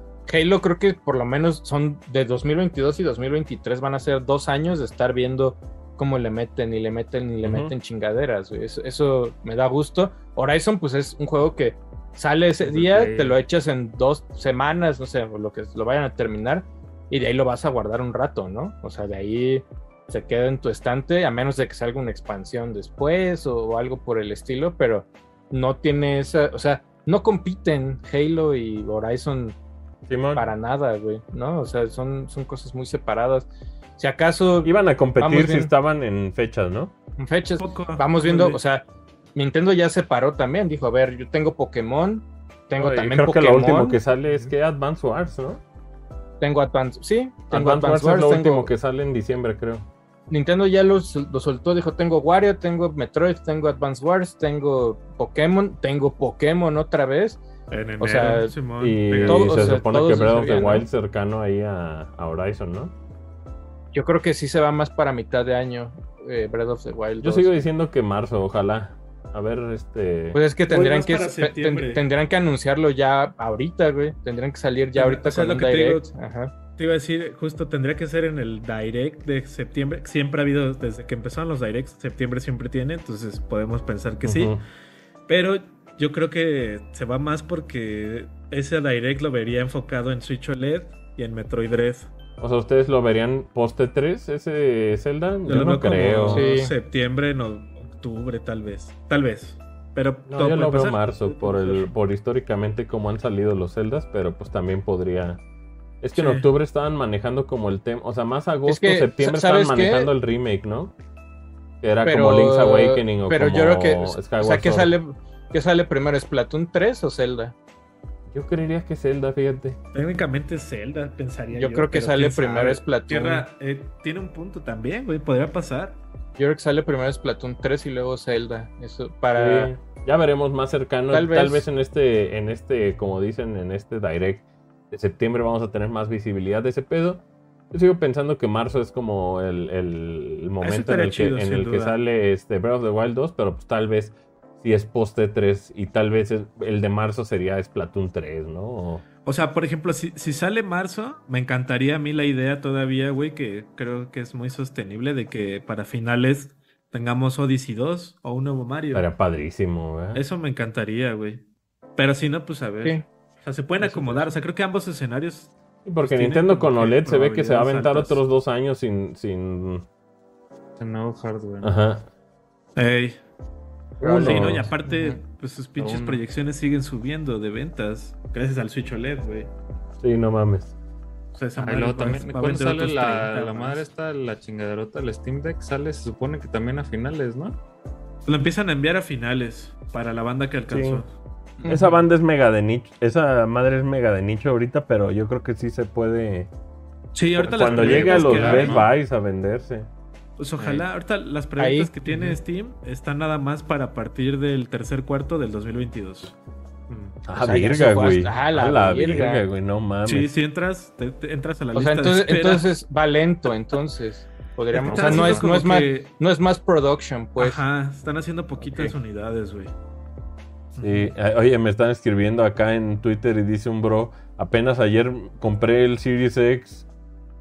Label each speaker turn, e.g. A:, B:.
A: Halo creo que por lo menos son de 2022 y 2023 van a ser dos años de estar viendo cómo le meten y le meten y le
B: Ujú.
A: meten chingaderas, güey. Eso, eso me da gusto. Horizon, pues es un juego que sale ese
C: Es
A: día,
C: multiplayer.
A: te lo echas en dos semanas, no sé, o lo que lo vayan a terminar, y de ahí lo vas a guardar un rato, ¿no? O sea, de ahí se queda en tu estante, a menos de que salga una expansión después o, o algo por el estilo, pero no tiene esa, o sea, no compiten Halo y Horizon
B: Simón.
A: para nada, güey, ¿no? O sea, son, son cosas muy separadas. Si acaso
B: Iban a
A: Vamos
B: competir si
A: bien.
B: estaban en fechas, ¿no?
A: en fechas,
D: poco.
B: Ah,
A: vamos viendo,
D: Ándale.
A: o sea, Nintendo ya se paró también, dijo, a ver, yo tengo Pokémon, tengo
B: Y
A: también
B: creo
A: Pokémon,
B: que lo último que sale es que Advance Wars, ¿no?
A: tengo Advance, sí, tengo
B: Advance
A: Advance,
B: Wars es lo
A: Wars, tengo-
B: último que sale en diciembre, creo.
A: Nintendo ya lo, sol- lo soltó, dijo, tengo Wario, tengo Metroid, tengo Advance Wars, tengo Pokémon, tengo Pokémon otra vez,
D: En enero,
A: o sea,
D: Simón,
B: Y
D: pegado.
A: todo- o
B: se
A: sea,
B: supone
A: todo
B: que
A: se
B: Breath of the
A: sabía, ¿no?
B: Wild cercano ahí a, a Horizon, ¿no?
A: Yo creo que sí se va más para mitad de año, eh, Breath of the Wild.
B: Yo
A: 2.
B: sigo diciendo que marzo, ojalá. A ver, este.
A: Pues es que tendrían
D: más
A: que,
D: para
A: pe- ten-
D: septiembre.
A: tendríán que anunciarlo ya ahorita, güey. Tendrían que salir ya
D: Ah,
A: ahorita
D: o sea,
A: con
D: lo
A: un
D: que te digo.
A: direct. Ajá.
D: Te iba a decir, justo tendría que ser en el direct de septiembre. Siempre ha habido, desde que empezaron los directs, septiembre siempre tiene, entonces podemos pensar que sí.
B: Ujú.
D: Pero yo creo que se va más porque ese direct lo vería enfocado en Switch OLED y en Metroid Dread.
B: O sea, ¿ustedes lo verían poste 3 ese Zelda? Yo,
D: Yo lo
B: no
D: veo como
B: creo.
A: Sí.
D: septiembre, no, octubre, tal vez. Tal vez. Pero
B: No,
D: todo
B: yo
D: puede
B: lo veo
D: pasar.
B: marzo por el por históricamente cómo han salido los celdas, pero pues también podría es que en
D: Sí.
B: octubre estaban manejando como el tema, o sea, más agosto,
A: que,
B: septiembre
A: sa- ¿sabes
B: estaban
A: qué?
B: manejando el remake, ¿no? Que Era
A: Pero,
B: como Link's Awakening o
A: pero
B: como
A: yo creo que. o
B: Skyward
A: sea, ¿qué
B: Sword.
A: sale, ¿qué sale primero? ¿Splatoon 3 o Zelda?
B: Yo creería que Zelda, fíjate.
D: Técnicamente Zelda, pensaría yo.
A: Yo creo que
D: pero
A: sale
D: quién sabe.
A: primero Splatoon.
D: Tierra eh, tiene un punto también, güey. Podría pasar.
A: Yo creo que sale primero Splatoon 3 y luego Zelda. Eso para.
B: Sí, ya veremos más cercano,
A: Tal
B: tal,
A: vez.
B: vez. en este en este como dicen en este direct de septiembre vamos a tener más visibilidad de ese pedo. Yo sigo pensando que marzo es como el, el momento en
D: estaría
B: el,
D: chido,
B: que, en
D: sin
B: el que
D: duda.
B: sale este Breath of the Wild 2, pero pues tal vez si es poste 3 y tal vez es- el de marzo sería Splatoon 3, ¿no? O-
D: O sea, por ejemplo, si, si sale marzo, me encantaría a mí la idea todavía, güey, que creo que es muy sostenible de que para finales tengamos Odyssey 2 o un nuevo Mario.
B: Estaría padrísimo, ¿verdad?
D: Eso me encantaría, güey. Pero si no, pues a ver.
A: Sí.
D: O sea, se pueden acomodar. O sea, creo que ambos escenarios.
B: Sí, Porque
D: pues tiene
B: Nintendo
D: como
B: con
D: que
B: OLED se ve que se va a aventar
D: probabilidades altas.
B: otros dos años sin... sin...
C: No hardware.
B: Ajá.
D: Ey.
B: Uno.
D: Sí, ¿no? Y aparte,
C: Ujú.
D: pues sus pinches
C: Uno.
D: proyecciones siguen subiendo de ventas. Gracias al Switch OLED, güey.
B: Sí, no mames.
D: O sea, esa
C: Ah, y
D: madre
C: luego
D: va-
C: también,
D: va a
C: ¿cuándo
D: vender
C: sale
D: otros
C: la,
D: 30
C: la
D: más.
C: madre esta, la chingaderota, el Steam Deck? Sale, se supone que también a finales, ¿no?
D: Lo empiezan a enviar a finales para la banda que alcanzó.
B: Esa banda es mega de nicho. Esa madre es mega de nicho ahorita, pero yo creo que sí se puede.
D: Sí, ahorita las
B: Cuando llegue a
D: preventas
B: los
D: que dan,
B: Best
C: ¿no?
B: Buys a venderse.
D: Pues ojalá, ahorita las preventas
A: Ahí.
D: que tiene
A: Ujú.
D: Steam están nada más para partir del tercer cuarto del 2022. Mm,
B: Ah,
A: sea, ya
B: virga,
A: se fue
B: güey.
A: hasta- ah,
B: Ah,
A: la
B: la,
A: virga.
B: virga. güey. No mames.
D: Sí, si entras, te- te entras a la
A: O sea,
D: lista
A: entonces,
D: de espera.
A: entonces va lento, entonces. Podríamos. O sea,
D: Están
A: no es,
D: haciendo
A: no es
D: como
A: más.
D: que-
A: No es más production, pues.
D: Ajá, están haciendo poquitas
A: Ok.
D: unidades, güey.
B: Sí, eh, Oye, me están escribiendo acá en Twitter y dice un bro. Apenas ayer compré el Series X.